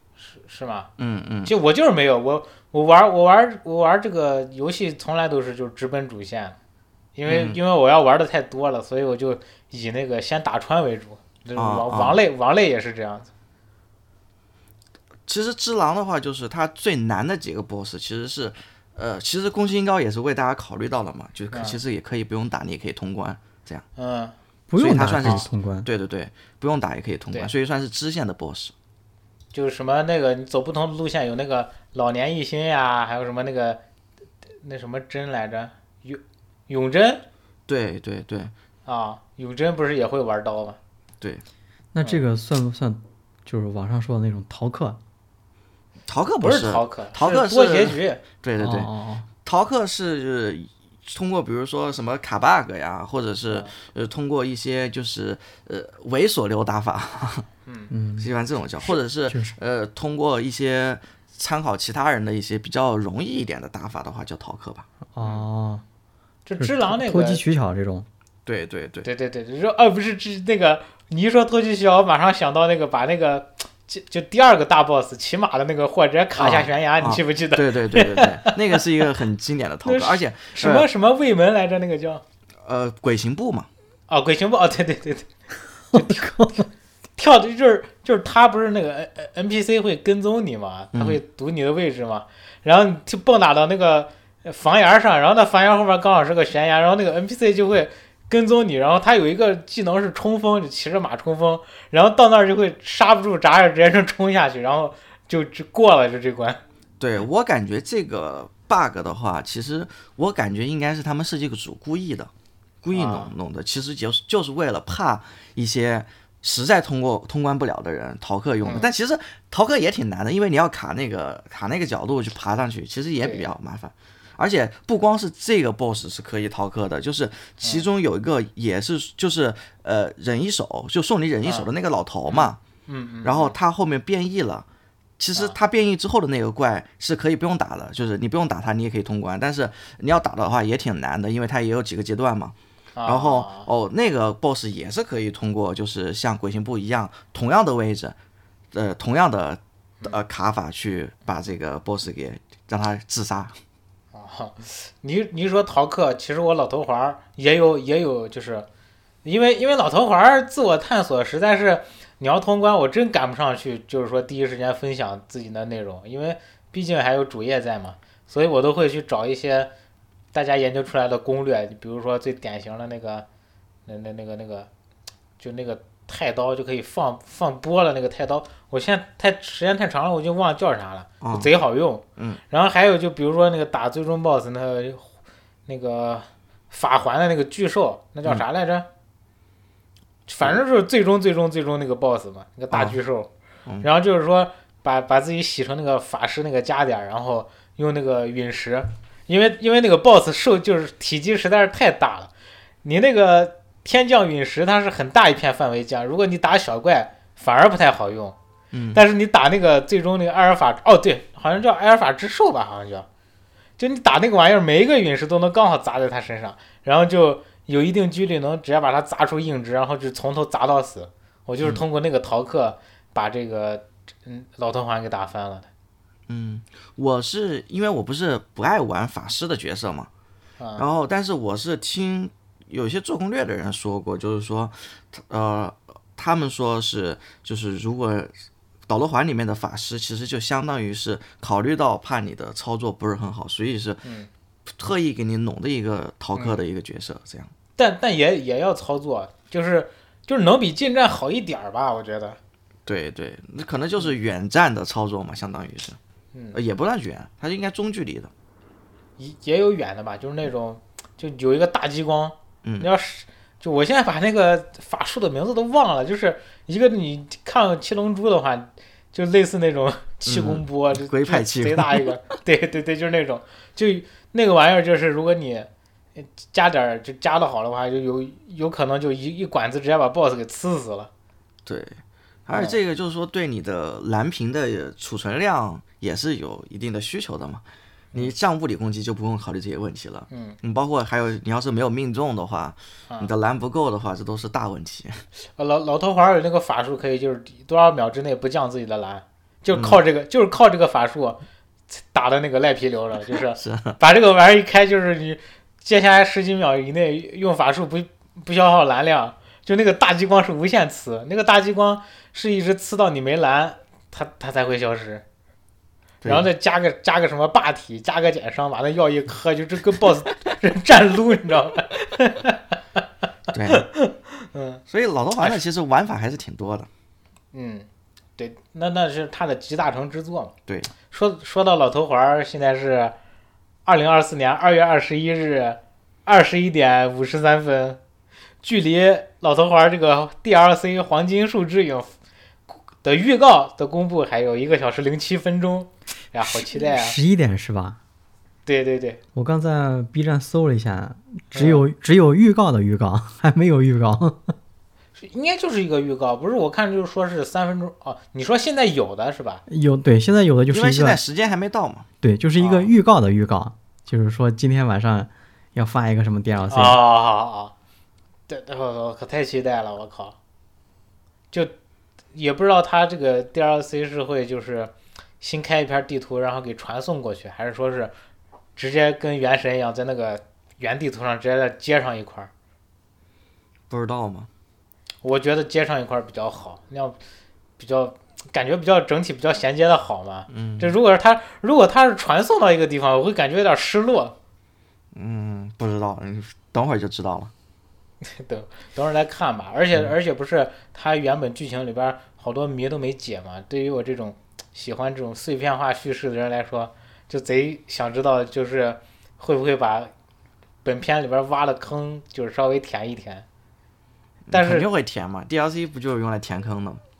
是是吗？嗯嗯，就我就是没有我我玩我玩我玩这个游戏从来都是就直奔主线，因为、嗯因为我要玩的太多了，所以我就以那个先打穿为主。就是啊王啊王类王类也是这样子，其实只狼的话，就是它最难的几个 BOSS 其实是，呃，其实宫崎英高也是为大家考虑到了嘛，就可嗯其实也可以不用打，你也可以通关。嗯，不所以用它打算可以是嗯通关。对对对，不用打也可以通关，对所以算是支线的 BOSS。就是什么那个你走不同的路线，有那个老年一心呀，还有什么那个那什么针来着，永永贞对对对，啊，永贞不是也会玩刀吗？那这个算不算就是网上说的那种逃课？逃课不是，逃课，逃课是多是结局，对对对，哦哦逃课是通过比如说什么卡 bug 呀，或者是呃通过一些就是呃猥琐流打法， 哦嗯，一般这种叫，或者是确实呃通过一些参考其他人的一些比较容易一点的打法的话，叫逃课吧。哦，这就是只狼那个投机取巧这种，对对对，对对对，你说啊，不是这那个，你一说偷鸡小，马上想到那个把那个就就第二个大 boss 骑马的那个货直接卡下啊悬崖，你啊记不记得？对对对对对，那个是一个很经典的逃那课，是而且什么什么卫门来着？那个叫呃鬼行步嘛，啊，鬼行步 哦，对对对对，跳的就是就是他不是那个 N 呃 N P C 会跟踪你嘛，他嗯会读你的位置嘛，然后你就蹦打到那个呃房檐上，然后那房檐后面刚好是个悬崖，然后那个 N P C 就会跟踪你，然后他有一个技能是冲锋，就骑着马冲锋，然后到那儿就会刹不住闸，直接就冲下去，然后就就过了就这关。对嗯我感觉这个 bug 的话，其实我感觉应该是他们设计组故意的，故意弄、啊弄的，其实就是就是为了怕一些实在通过通关不了的人逃课用的。嗯但其实逃课也挺难的，因为你要卡那个卡那个角度去爬上去，其实也比较麻烦。而且不光是这个 boss 是可以逃课的，就是嗯其中有一个也是就是呃忍一手就送你忍一手的那个老头嘛，嗯嗯，然后他后面变异了。其实啊他变异之后的那个怪是可以不用打的，就是你不用打他，你也可以通关。但是你要打的话也挺难的，因为它也有几个阶段嘛。啊然后哦，那个 boss 也是可以通过，就是像鬼行步一样，同样的位置，呃，同样的呃卡法去把这个 boss 给让他自杀。啊，你你说逃课，其实我老头环儿也有也有，就是因为因为老头环儿自我探索实在是，你要通关，我真赶不上去，就是说第一时间分享自己的内容，因为毕竟还有主业在嘛，所以我都会去找一些大家研究出来的攻略，比如说最典型的那个，那那那个那个，就那个太刀就可以放放波了那个太刀，我现在太时间太长了，我已经忘了叫啥了，啊就贼好用。嗯，然后还有就比如说那个打最终 BOSS 那个那个法环的那个巨兽，那嗯叫啥来着？反正就是最终最终最终那个 BOSS 嘛，那个大啊巨兽。嗯然后就是说把把自己洗成那个法师那个加点儿，然后用那个陨石，因为因为那个 BOSS 受就是体积实在是太大了，你那个天降陨石它是很大一片范围降，如果你打小怪反而不太好用。嗯，但是你打那个最终那个埃尔法，哦对，好像叫埃尔法之兽吧，好像叫，就你打那个玩意儿，每一个陨石都能刚好砸在他身上，然后就有一定几率能直接把它砸出硬直，然后就从头砸到死。我就是通过那个逃课把这个嗯老头环给打翻了嗯，我是因为我不是不爱玩法师的角色嘛，啊然后但是我是听有些做攻略的人说过，就是说，呃，他们说是就是如果导罗环里面的法师其实就相当于是考虑到怕你的操作不是很好，所以是嗯特意给你弄的一个逃课的一个角色，这样。但但也也要操作，就是就是能比近战好一点儿吧，我觉得。对对，那可能就是远战的操作嘛，相当于是，嗯呃也不算远，它应该中距离的。也也有远的吧，就是那种就有一个大激光，嗯你要是就我现在把那个法术的名字都忘了，就是一个你看过七龙珠的话，就类似那种气功波，就嗯龟派就气贼功大一 个，对对对，就是那种，就那个玩意儿，就是如果你呃加点儿就加的好的话，就有有可能就一一管子直接把 BOSS 给呲死了。对，而哦且这个就是说对你的蓝屏的储存量也是有一定的需求的嘛。你像物理攻击就不用考虑这些问题了。嗯，你包括还有你要是没有命中的话，啊你的蓝不够的话，这都是大问题。呃老老头环儿有那个法术，可以就是多少秒之内不降自己的蓝，就靠嗯这个，就是靠 这个法术打的那个赖皮流了，就是是把这个玩意儿一开，就是你接下来十几秒以内用法术不不消耗蓝量，就那个大激光是无限呲，那个大激光是一直呲到你没蓝，它它才会消失。对 然后再加个加个什么霸体，加个减伤，把那药一喝，就这跟 BOSS 战撸，你知道吗？对， 嗯所以老头环的其实玩法还是挺多的。嗯，对，那那是他的集大成之作嘛。对，说说到老头环儿，现在是二零二四年二月二十一日二十一点五十三分，距离老头环儿这个 DLC 黄金树之影的预告的公布还有一个小时零七分钟，哎呀，好期待啊！ 十一点是吧？对对对，我刚在 B 站搜了一下，只有、只有预告的预告， 还没有预告。是应该就是一个预告，不是？我看就是说是三分钟哦，你说现在有的是吧？有对，现在哦有的就是因为一现在个时间还没到嘛。对，就是一啊个预告的预告，就是说今天晚上要发一个什么 DLC，、啊啊啊！对，我我可太期待了，我靠！就也不知道他这个 DLC 是会就是新开一片地图，然后给传送过去，还是说是直接跟原神一样，在那个原地图上直接再接上一块儿。不知道吗？我觉得接上一块儿比较好，那样比较感觉比较整体比较衔接的好嘛。嗯这如果是他如果他是传送到一个地方，我会感觉有点失落。嗯，不知道，嗯等会儿就知道了。等会儿来看吧。而且、嗯而且不是它原本剧情里边儿好多谜都没解嘛，对于我这种喜欢这种碎片化叙事的人来说，就贼想知道就是会不会把本片里边儿挖的坑就是稍微填一填。但是肯定会填嘛，DLC 不就是用来填坑的吗？